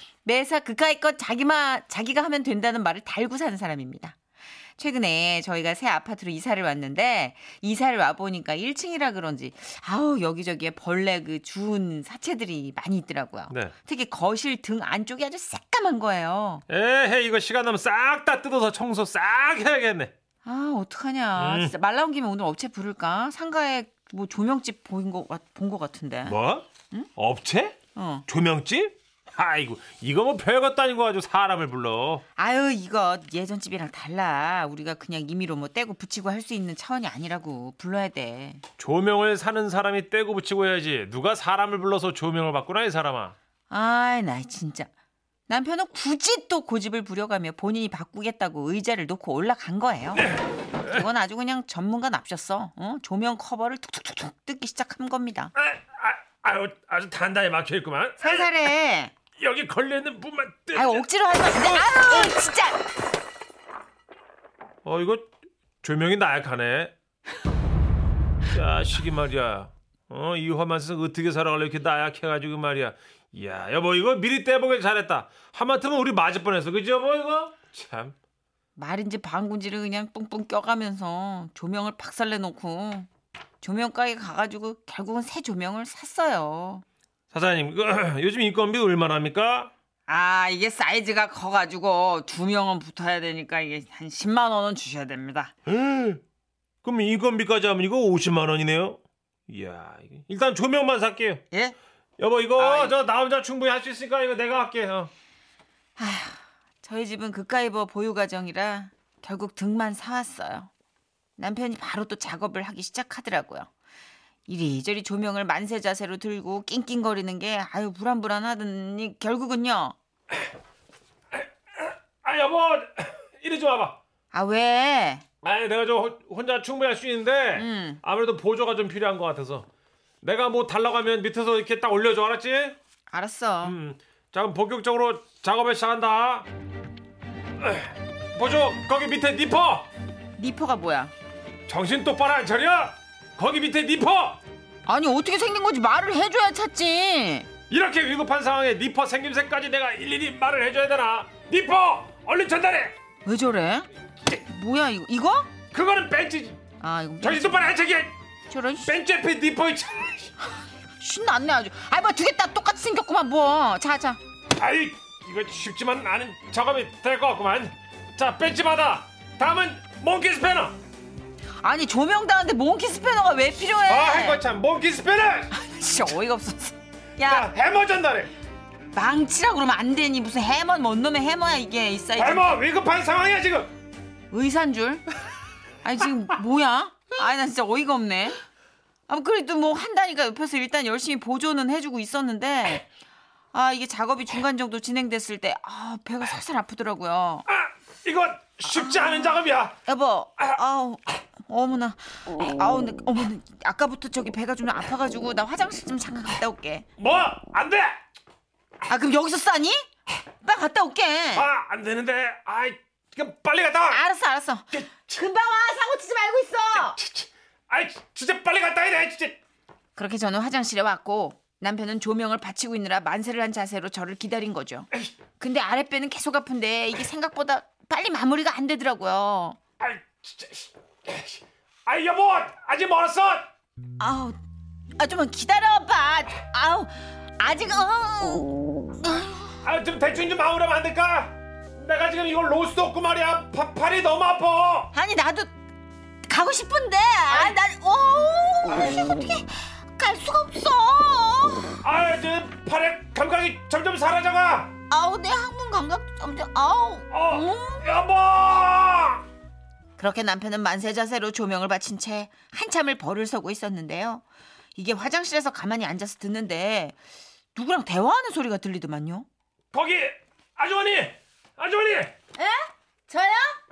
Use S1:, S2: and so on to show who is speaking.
S1: 매사 그까이 것 자기만 자기가 하면 된다는 말을 달고 사는 사람입니다. 최근에 저희가 새 아파트로 이사를 왔는데 이사를 와 보니까 1층이라 그런지 아우 여기저기에 벌레 그 주운 사체들이 많이 있더라고요.
S2: 네.
S1: 특히 거실 등 안쪽이 아주 새까만 거예요.
S2: 에헤 이거 시간 나면 싹 다 뜯어서 청소 싹 해야겠네.
S1: 아 어떡하냐.
S2: 음.
S1: 진짜 말 나온 김에 오늘 업체 부를까? 상가에 뭐 조명집 보인 거본거 같은데.
S2: 뭐? 업체?
S1: 어.
S2: 조명집? 아이고 이거 뭐 별것도 아닌 거 가지고 사람을 불러.
S1: 아유 이거 예전 집이랑 달라 우리가 그냥 임의로 뭐 떼고 붙이고 할 수 있는 차원이 아니라고 불러야 돼
S2: 조명을 사는 사람이 떼고 붙이고 해야지 누가 사람을 불러서 조명을 받구나 이 사람아
S1: 아이 나 진짜 남편은 굳이 또 고집을 부려가며 본인이 바꾸겠다고 의자를 놓고 올라간 거예요 그건 아주 그냥 전문가 납셨어 어? 조명 커버를 툭툭툭툭 뜯기 시작한 겁니다
S2: 아, 유 아주 단단히 막혀있구만
S1: 살살해
S2: 여기 걸려있는 분만 떼
S1: 아유 어. 억지로 네. 하면 안 돼. 아유 진짜
S2: 어 이거 조명이 나약하네 자식이 말이야 어 이 험한세 어떻게 살아가려 이렇게 나약해가지고 말이야 야 여보 이거 미리 떼보길 잘했다 하마터면 우리 맞을 뻔했어 그지 여보 이거 참
S1: 말인지 방군지를 그냥 뿡뿡 껴가면서 조명을 박살내 놓고 조명가게 가가지고 결국은 새 조명을 샀어요.
S2: 사장님 그, 요즘 인건비 얼마나 합니까?
S1: 아 이게 사이즈가 커가지고 두 명은 붙어야 되니까 이게 한 10만 원은 주셔야 됩니다.
S2: 에이, 그럼 인건비까지 하면 이거 50만 원이네요. 이야, 이게- 일단 조명만 살게요.
S1: 예?
S2: 여보 이거
S1: 아, 예.
S2: 저 나 혼자 충분히 할 수 있으니까 이거 내가 할게요. 어.
S1: 저희 집은 극가이버 보유 가정이라 결국 등만 사왔어요. 남편이 바로 또 작업을 하기 시작하더라고요. 이리저리 조명을 만세 자세로 들고 낑낑거리는 게 아유 불안불안하더니 결국은요.
S2: 아 여보 이리 좀 와봐.
S1: 아 왜?
S2: 아니 내가 저 혼- 혼자 충분히 할 수 있는데
S1: 음.
S2: 아무래도 보조가 좀 필요한 것 같아서 내가 뭐 달라고 하면 밑에서 이렇게 딱 올려줘 알았지?
S1: 알았어.
S2: 음, 자 그럼 본격적으로 작업을 시작한다. 보조 거기 밑에 니퍼
S1: 니퍼가 뭐야?
S2: 정신 똑바로 안 차려? 거기 밑에 니퍼
S1: 아니 어떻게 생긴 건지 말을 해줘야 찾지.
S2: 이렇게 위급한 상황에 니퍼 생김새까지 내가 일일이 말을 해줘야 되나? 니퍼 얼른 전달해.
S1: 왜 저래? 뭐야 이거? 이거?
S2: 그거는 벤치
S1: 아 이거
S2: 정신 똑바로 안 차게.
S1: 저런
S2: 벤치 앞에 니퍼 있잖아.
S1: 신났네 아주. 아이 뭐 두겠다 똑같이 생겼구만 뭐. 자자.
S2: 아이 이거 쉽지만 않은 작업이 될 것 같구만. 자 벤치 받아. 다음은 몽키 스패너.
S1: 아니 조명 다는데 몽키 스패너가 왜 필요해?
S2: 아이고 참 몽키 스패너.
S1: 진짜 어이가 없었어.
S2: 자
S1: 야
S2: 해머 전달해.
S1: 망치라 그러면 안 되니 무슨 해머 뭔 놈의 해머야 이게 이 사이즈.
S2: 해머 위급한 상황이야 지금.
S1: 의사인 줄? 아니 지금 뭐야? 아니 나 진짜 어이가 없네. 아 그래도 뭐 한다니까 옆에서 일단 열심히 보조는 해주고 있었는데 아 이게 작업이 중간 정도 진행됐을 때 아 배가 살살 아프더라고요.
S2: 아 이건 쉽지 않은 작업이야.
S1: 여보, 아우 어머나. 아우, 나, 어머나. 아까부터 저기 배가 좀 아파가지고 나 화장실 좀 잠깐 갔다 올게.
S2: 뭐? 안 돼!
S1: 아, 그럼 여기서 싸니? 빨리 갔다 올게.
S2: 아, 안 되는데. 아이, 그냥 빨리 갔다 와.
S1: 알았어, 알았어. 금방 와. 사고 치지 말고 있어.
S2: 아이, 진짜 빨리 갔다 와야 돼. 진짜.
S1: 그렇게 저는 화장실에 왔고 남편은 조명을 받치고 있느라 만세를 한 자세로 저를 기다린 거죠. 근데 아랫배는 계속 아픈데 이게 생각보다 빨리 마무리가 안 되더라고요.
S2: 아이, 진짜. 아이, 여보. 아직 멀었어.
S1: 아우, 아 좀만 기다려봐. 아우, 아직 어.
S2: 아, 좀 대충 좀 마무리하면 안 될까? 내가 지금 이걸 놓을 수도 없고 말이야. 파- 팔이 너무 아파.
S1: 아니 나도 가고 싶은데. 아, 난 오, 어떻게 갈 수가 없어.
S2: 아, 이제 팔에 감각이 점점 사라져가.
S1: 아우 내 항문 감각 점점 아우.
S2: 어,
S1: 음.
S2: 여보.
S1: 그렇게 남편은 만세 자세로 조명을 받친 채 한참을 벌을 서고 있었는데요. 이게 화장실에서 가만히 앉아서 듣는데 누구랑 대화하는 소리가 들리더만요.
S2: 거기 아주머니, 아주머니
S1: 저요?